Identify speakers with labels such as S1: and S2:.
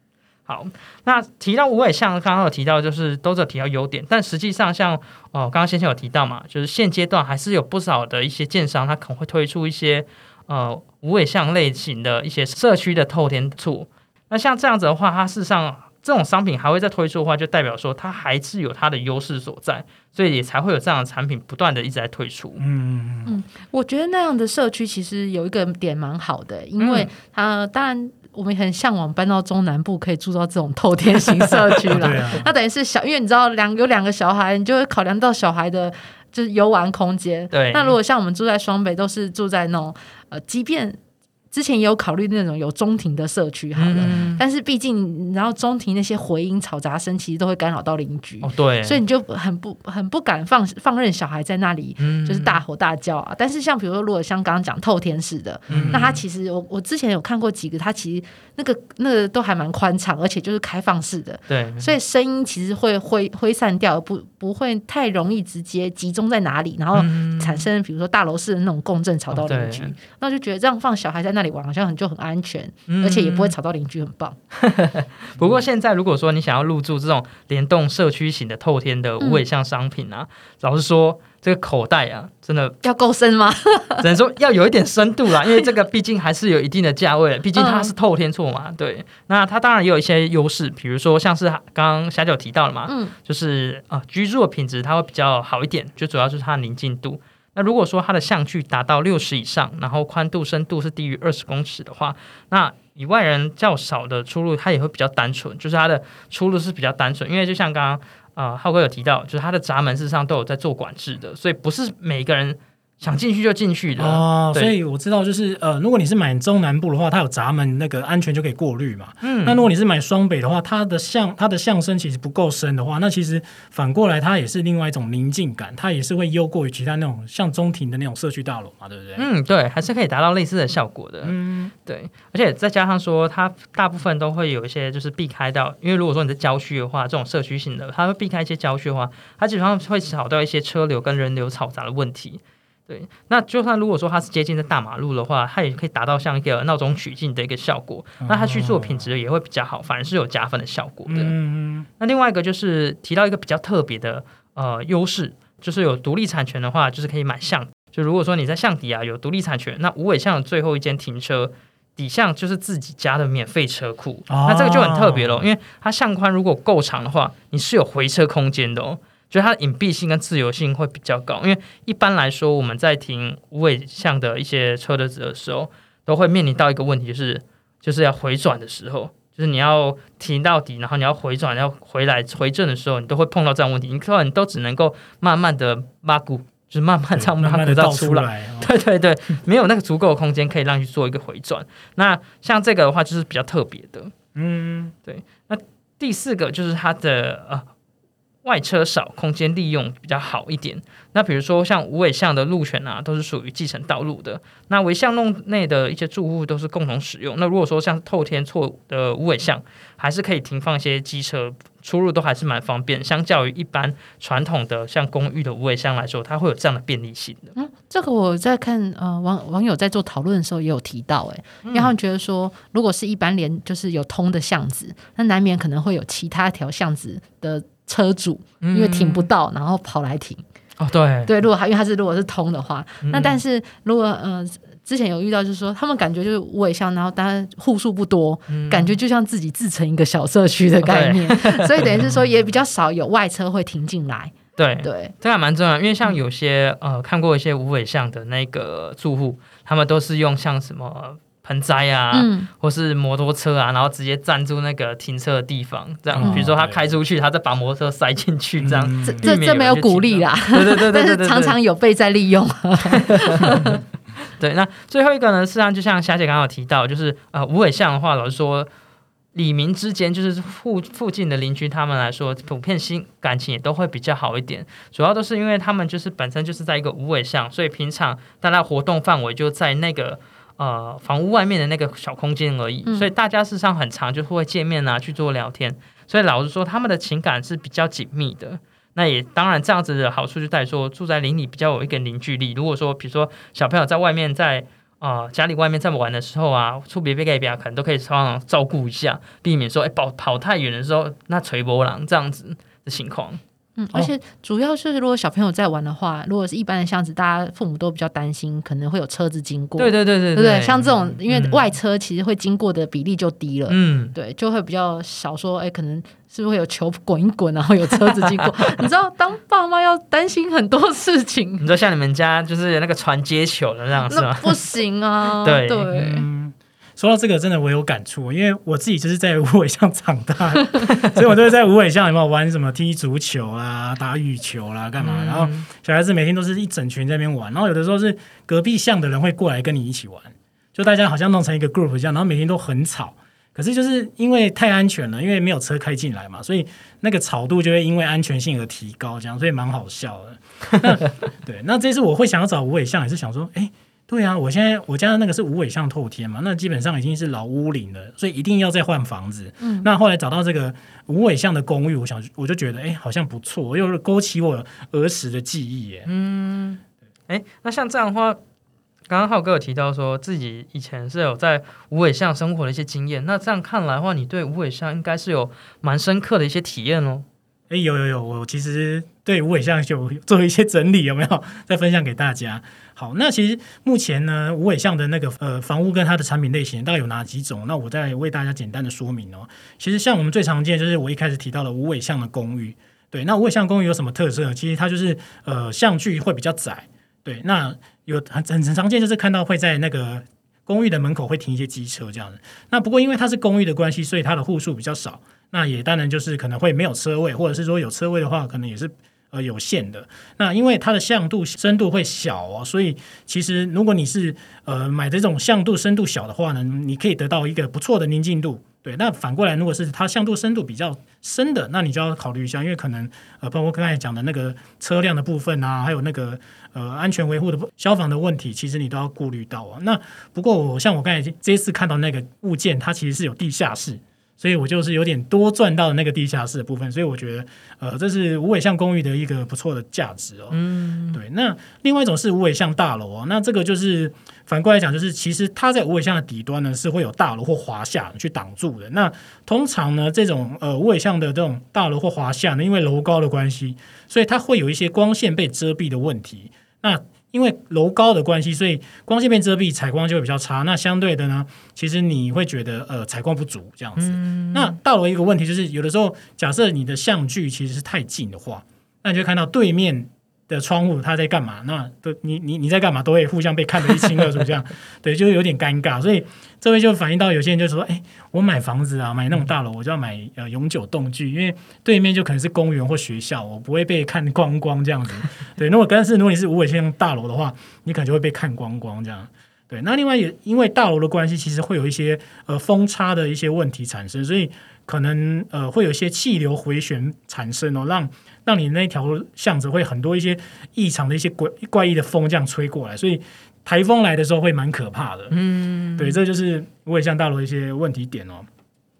S1: 好，那提到无尾象，刚刚有提到就是都是有提到优点，但实际上像哦，刚刚先生有提到嘛，就是现阶段还是有不少的一些建商，他可能会推出一些呃无尾象类型的一些社区的透天处。那像这样子的话，它事实上这种商品还会再推出的话，就代表说它还是有它的优势所在，所以也才会有这样的产品不断的一直在推出。
S2: 嗯嗯
S3: 我觉得那样的社区其实有一个点蛮好的，因为
S1: 嗯
S3: 它当然我们很向往搬到中南部，可以住到这种透天型社区
S2: 嗯，
S3: 啦。那等于是小，因为你知道两有两个小孩，你就会考量到小孩的就是游玩空间。
S1: 对
S3: 那如果像我们住在双北，都是住在那种呃，即便之前也有考虑那种有中庭的社区好了，
S1: 嗯，
S3: 但是毕竟然后中庭那些回音、吵杂声，其实都会干扰到邻居。
S1: 哦对，
S3: 所以你就很不很不敢放放任小孩在那里
S1: 嗯。
S3: 就是大吼大叫啊。但是像比如说，如果像刚刚讲透天式的，
S1: 嗯。
S3: 那它其实我我之前有看过几个，它其实那个那个都还蛮宽敞，而且就是开放式的，
S1: 对，
S3: 所以声音其实会挥挥散掉，不不会太容易直接集中在哪里，然后
S1: 嗯。
S3: 产生比如说大楼式的那种共振吵到邻居。那就觉得这样放小孩在那里玩好像很就很安全，
S1: 嗯
S3: 而且也不会吵到邻居，很棒。
S1: 不过现在如果说你想要入住这种联动社区型的透天的
S3: 嗯
S1: 无尾象商品啊，老实说，这个口袋啊，真的
S3: 要够深吗？
S1: 只能说要有一点深度啦，因为这个毕竟还是有一定的价位，毕竟
S3: 嗯
S1: 它是透天厝嘛。对，那它当然也有一些优势，比如说像是刚刚霞九提到了嘛，
S3: 嗯
S1: 就是啊、呃居住的品质它会比较好一点，就主要就是它的宁静度。那如果说它的相距达到六十以上，然后宽度、深度是低于二十公尺的话，那以外人较少的出入，它也会比较单纯，就是它的出入是比较单纯。因为就像刚刚呃浩哥有提到，就是它的闸门事实上都有在做管制的，所以不是每个人想进去就进去的。
S2: 哦，所以我知道，就是呃，如果你是买中南部的话，它有闸门，那个安全就可以过滤嘛。
S1: 嗯
S2: 那如果你是买双北的话，它的象它的象声其实不够深的话，那其实反过来它也是另外一种宁静感，它也是会优过于其他那种像中庭的那种社区大楼嘛，对不对？
S1: 嗯，对，还是可以达到类似的效果的。
S2: 嗯，
S1: 对，而且再加上说，它大部分都会有一些就是避开到，因为如果说你在郊区的话，这种社区性的，它会避开一些郊区的话，它基本上会少掉一些车流跟人流嘈杂的问题。对，那就算如果说它是接近在大马路的话，它也可以达到像一个闹中取静的一个效果。那它去做品质也会比较好，反而是有加分的效果的。
S2: 嗯，
S1: 那另外一个就是提到一个比较特别的呃优势，就是有独立产权的话，就是可以买巷。就如果说你在巷底啊有独立产权，那无尾巷的最后一间停车底巷就是自己家的免费车库，
S2: 哦
S1: 那这个就很特别咯，因为它巷宽如果够长的话，你是有回车空间的哦。就它的隐蔽性跟自由性会比较高，因为一般来说我们在停无尾巷的一些车的的时候，都会面临到一个问题，就是就是要回转的时候，就是你要停到底，然后你要回转，要回来回正的时候，你都会碰到这样问题。你可能都只能够慢慢的挖骨，就是慢慢这样
S2: 慢慢
S1: 到
S2: 的倒出
S1: 来。对对对，没有那个足够的空间可以让你去做一个回转。那像这个的话，就是比较特别的。
S2: 嗯，对。
S1: 那第四个就是它的呃外车少，空间利用比较好一点。那比如说像无尾巷的路权啊，都是属于继承道路的。那围巷弄内的一些住户都是共同使用。那如果说像透天错的无尾巷，还是可以停放一些机车，出入都还是蛮方便。相较于一般传统的像公寓的无尾巷来说，它会有这样的便利性的。
S3: 嗯，这个我在看呃网网友在做讨论的时候也有提到、哎、因为他们觉得说，如果是一般连就是有通的巷子，那难免可能会有其他条巷子的车主因为停不到，然后跑来停。
S1: 哦，对，
S3: 对，如果他因为他是如果是通的话，
S1: 嗯。
S3: 那但是如果呃之前有遇到，就是说他们感觉就是无尾巷，然后当然户数不多，
S1: 嗯。
S3: 感觉就像自己自成一个小社区的概念，所以等于是说也比较少有外车会停进来。
S1: 对
S3: 对，
S1: 这个还蛮重要，因为像有些呃看过一些无尾巷的那个住户，他们都是用像什么盆栽啊，
S3: 嗯，
S1: 或是摩托车啊，然后直接占住那个停车的地方，这样，
S3: 哦
S1: 比如说他开出去，他再把摩托车塞进去，这样。
S2: 嗯
S3: 这这这没有鼓励啦，
S1: 对对对对
S3: 但是常常有被在利用。
S1: 对。那最后一个呢，事实上就像霞姐刚刚有提到，就是呃无尾巷的话，老实说。里民之间，就是附附近的邻居，他们来说，普遍心感情也都会比较好一点。主要都是因为他们就是本身就是在一个无尾巷，所以平常大家活动范围就在那个呃房屋外面的那个小空间而已。
S3: 嗯
S1: 所以大家事实上很长就会见面啊，去做聊天。所以老实说，他们的情感是比较紧密的。那也当然，这样子的好处就在于说，住在邻里比较有一个凝聚力。如果说，比如说小朋友在外面在啊、呃家里外面在玩的时候啊，出别别给别，可能都可以帮忙照顾一下，避免说，哎，跑跑太远的时候，那垂波浪这样子的情况。
S3: 嗯，而且主要是如果小朋友在玩的话，如果是一般的巷子，大家父母都比较担心，可能会有车子经过，
S1: 对对对对
S3: 对？像这种，因为
S1: 嗯
S3: 外车其实会经过的比例就低了。
S1: 嗯，
S3: 对，就会比较少说，哎，可能是不是会有球滚一滚，然后有车子经过？你知道，当爸妈要担心很多事情，
S1: 你说像你们家就是那个传接球的那样是
S3: 那
S1: 吗？
S3: 不行啊。
S1: 对
S3: 对，
S2: 嗯，说到这个，真的我有感触，因为我自己就是在无尾巷长大的，所以我都是在无尾巷有没有玩什么踢足球啊、打羽球啦、干嘛？然后
S1: 嗯
S2: 小孩子每天都是一整群在那边玩，然后有的时候是隔壁巷的人会过来跟你一起玩，就大家好像弄成一个 group 这样，然后每天都很吵。可是就是因为太安全了，因为没有车开进来嘛，所以那个吵度就会因为安全性而提高，这样所以蛮好笑的。那 对，那这次我会想要找无尾巷，也是想说，哎、对啊，我现在我家的那个是无尾巷透天嘛，那基本上已经是老屋龄了，所以一定要再换房子。
S3: 嗯
S2: 那后来找到这个无尾巷的公寓，我想我就觉得，哎、好像不错，又勾起我儿时的记忆耶。
S1: 嗯哎，那像这样的话，刚刚浩哥有提到说自己以前是有在无尾巷生活的一些经验，那这样看来的话，你对无尾巷应该是有蛮深刻的一些体验哦。
S2: 哎、有有有，我其实对无尾巷有做一些整理，有没有 再分享给大家？好，那其实目前呢，无尾巷的那个呃房屋跟它的产品类型大概有哪几种？那我再为大家简单的说明哦。其实像我们最常见就是我一开始提到的无尾巷的公寓，对，那无尾巷公寓有什么特色？其实它就是呃巷距会比较窄，对，那有很很很常见就是看到会在那个公寓的门口会停一些机车这样子。那不过因为它是公寓的关系，所以它的户数比较少。那也当然就是可能会没有车位，或者是说有车位的话，可能也是呃有限的。那因为它的向度深度会小哦，所以其实如果你是呃买这种向度深度小的话呢，你可以得到一个不错的宁静度。对，那反过来，如果是它向度深度比较深的，那你就要考虑一下，因为可能呃，包括刚才讲的那个车辆的部分啊，还有那个呃安全维护的消防的问题，其实你都要顾虑到啊。那不过我像我刚才这一次看到那个物件，它其实是有地下室。所以我就是有点多赚到那个地下室的部分，所以我觉得，呃，这是无尾巷公寓的一个不错的价值哦。
S1: 嗯，
S2: 对，那另外一种是无尾巷大楼哦，那这个就是反过来讲，就是其实它在无尾巷的底端呢是会有大楼或华夏去挡住的。那通常呢，这种呃无尾巷的这种大楼或华夏呢，因为楼高的关系，所以它会有一些光线被遮蔽的问题。那因为楼高的关系，所以光线被遮蔽，采光就会比较差。那相对的呢，其实你会觉得呃采光不足这样子。那到了一个问题就是，有的时候假设你的相距其实是太近的话，那你就看到对面的窗户他在干嘛，那都你你你在干嘛，都会互相被看得一清二楚，这样 对，就有点尴尬。所以这位就反映到有些人就说，哎、我买房子啊，买那种大楼，我就要买呃永久动距，因为对面就可能是公园或学校，我不会被看光光这样子。对，如果但是如果你是无尾线大楼的话，你可能就会被看光光这样。对，那另外也因为大楼的关系，其实会有一些呃风差的一些问题产生，所以可能呃会有一些气流回旋产生哦，让让你那条巷子会很多一些异常的一些怪怪异的风这样吹过来，所以台风来的时候会蛮可怕的。
S1: 嗯，
S2: 对，这就是我也像大楼的一些问题点哦。